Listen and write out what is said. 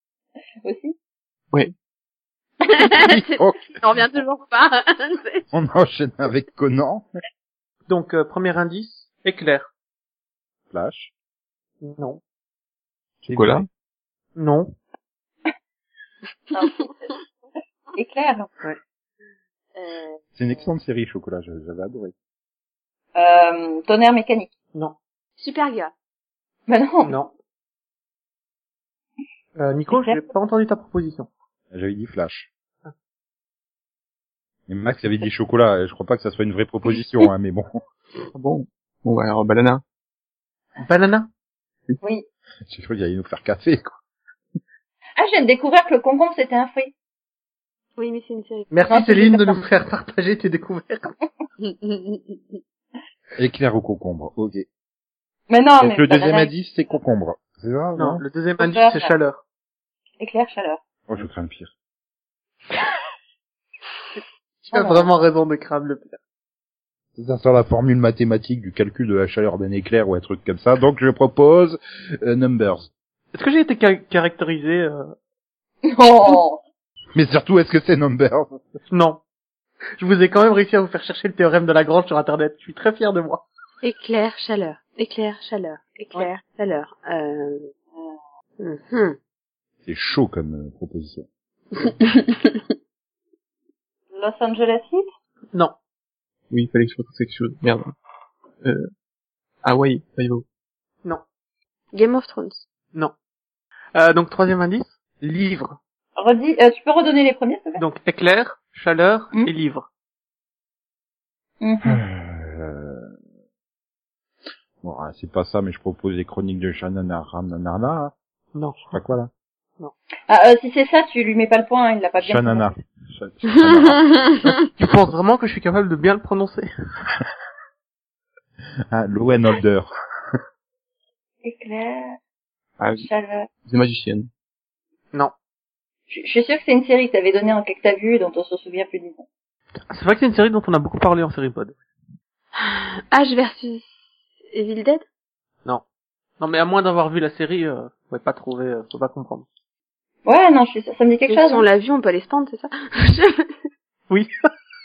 aussi. Oh, on revient toujours pas. on enchaîne avec Conan. Donc, euh, premier indice, éclair. Flash. Non. Chocolat. Non. C'est clair. Euh, C'est une excellente série Chocolat, j'avais j'avais adoré. Euh, tonnerre mécanique. super gars. Bah non. Non. Euh, Nico, j'ai Éclair. pas entendu ta proposition. J'avais dit Flash. Ah. Et Max avait dit Chocolat, et je crois pas que ça soit une vraie proposition, hein, mais bon. Ah bon. Bon, bah, alors, banana. Banana. Oui. J'ai cru qu'il allait nous faire café, quoi. Ah, je viens de découvrir que le concombre c'était un fruit. Oui, mais c'est une série. Merci Non, Ah, c'est Céline de pas nous faire partager tes découvertes. Éclair au concombre, ok. Mais non, Ah, mais Donc le banana, deuxième indice, c'est concombre. C'est ça Non, le deuxième Faut indice, faire c'est ça. chaleur. éclair, chaleur. Oh, je crains le pire. Tu as Alors. vraiment raison de craindre le pire. C'est ça sur la formule mathématique du calcul de la chaleur d'un éclair ou un truc comme ça. Donc je propose euh, Numbers. Est-ce que j'ai été ca- caractérisé euh, Non. Mais surtout, est-ce que c'est Numbers Non. Je vous ai quand même réussi à vous faire chercher le théorème de Lagrange sur Internet. Je suis très fier de moi. Éclair, chaleur. Éclair, chaleur. Éclair, chaleur. Euh... mhm. C'est chaud comme euh, proposition. Los Angeles Heat. Non. Oui, il fallait que je fasse quelque chose. Merde. Euh, Hawaii, ça y va. Game of Thrones. Euh, donc troisième indice, livre. Redis, euh, tu peux redonner les premiers, s'il te plaît Donc éclair, chaleur Hmm. et livre. Ah. Mhm. Euh... Bon, ah, c'est pas ça, mais je propose les chroniques de Shannon Ramnanarna. hein. Non. Je sais pas quoi, là Ah, euh, si c'est ça, tu lui mets pas le point, hein, il l'a pas bien. Shanana. Tu penses vraiment que je suis capable de bien le prononcer Ah, Lowen Holder. Éclair, Ah, The chaleur. Magician. Je, je suis sûre que c'est une série que t'avais donnée en que t'as vu et dont on se souvient plus du nom. C'est vrai que c'est une série dont on a beaucoup parlé en série pod. Ash versus Evil Dead. Non mais à moins d'avoir vu la série, euh, vous pouvez pas trouver, euh, faut pas comprendre. Ouais, non, je suis sûre, ça me dit quelque Mais chose. si on hein. l'a vu, on peut aller se pendre, c'est ça Oui.